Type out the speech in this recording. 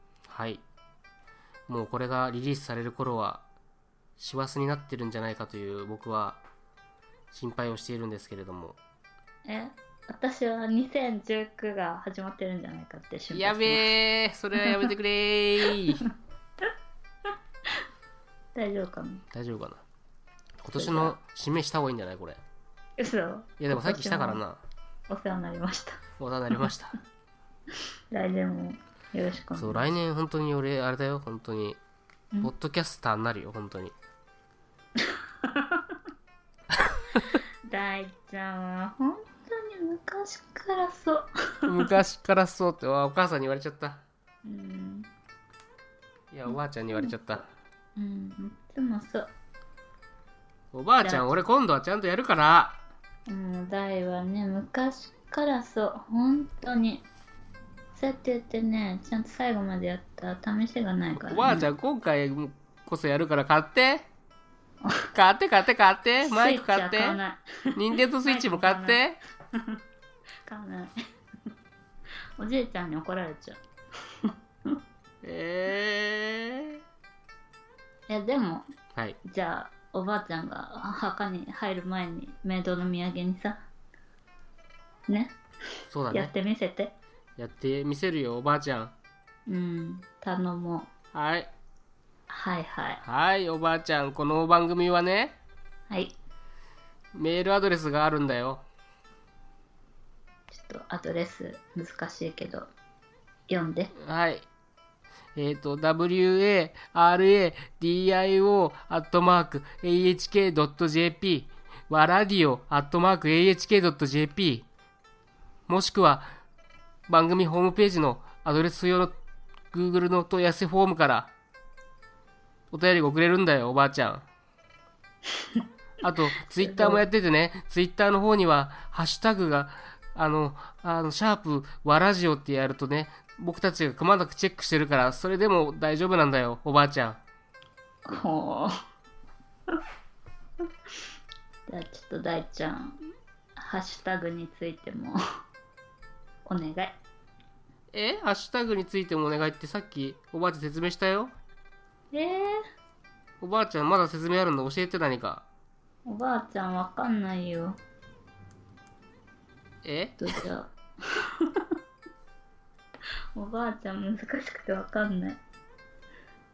はい。もうこれがリリースされる頃は、師走になってるんじゃないかという僕は心配をしているんですけれども。え私は2019が始まってるんじゃないかって心配してますやべえそれはやめてくれー大丈夫かな 大丈夫かな今年の指名した方がいいんじゃないこれ。い嘘いやでもさっきしたからな。お世話になりましたお世話になりま した。来年もよろしくおそう、願いし来年本当に俺、あれだよ、本当にう。んポッドキャスターになるよ、本当に。ます大ちゃんは本当に昔からそう昔からそうって、わあお母さんに言われちゃった。うん、いや、おばあちゃんに言われちゃった。うん、いつもそうおばあちゃん、俺今度はちゃんとやるから。うん大はね昔からそう本当にそうやって言ってねちゃんと最後までやった試しがないから、おね、ばあちゃん今回こそやるから買 って買って買って買ってマイク買ってスイッチは買わない任天堂スイッチも買って買わないおじいちゃんに怒られちゃうえいやでもー、はいじゃあおばあちゃんが墓に入る前にメイドの土産にさねそうだやっねてみせてやってみせるよおばあちゃんうん頼もうはいはいはいはいおばあちゃんこの番組はねはいメールアドレスがあるんだよちょっとアドレス難しいけど読んではいえっ、ー、と waradiO.ahk.jp わらディオ .ahk.jp もしくは番組ホームページのアドレス用の Google の問い合わせフォームからお便りが送れるんだよおばあちゃんあ とツイッターもやっててねツイッターの方にはハッシュタグがあのあのシャープわラジオってやるとね僕たちがくまなくチェックしてるからそれでも大丈夫なんだよおばあちゃんほう じゃあちょっと大ちゃんハッシュタグについても お願いえハッシュタグについてもお願いってさっきおばあちゃん説明したよえー、おばあちゃんまだ説明あるんだ教えて何かおばあちゃんわかんないよえどうじゃあ おばあちゃん難しくてわかんない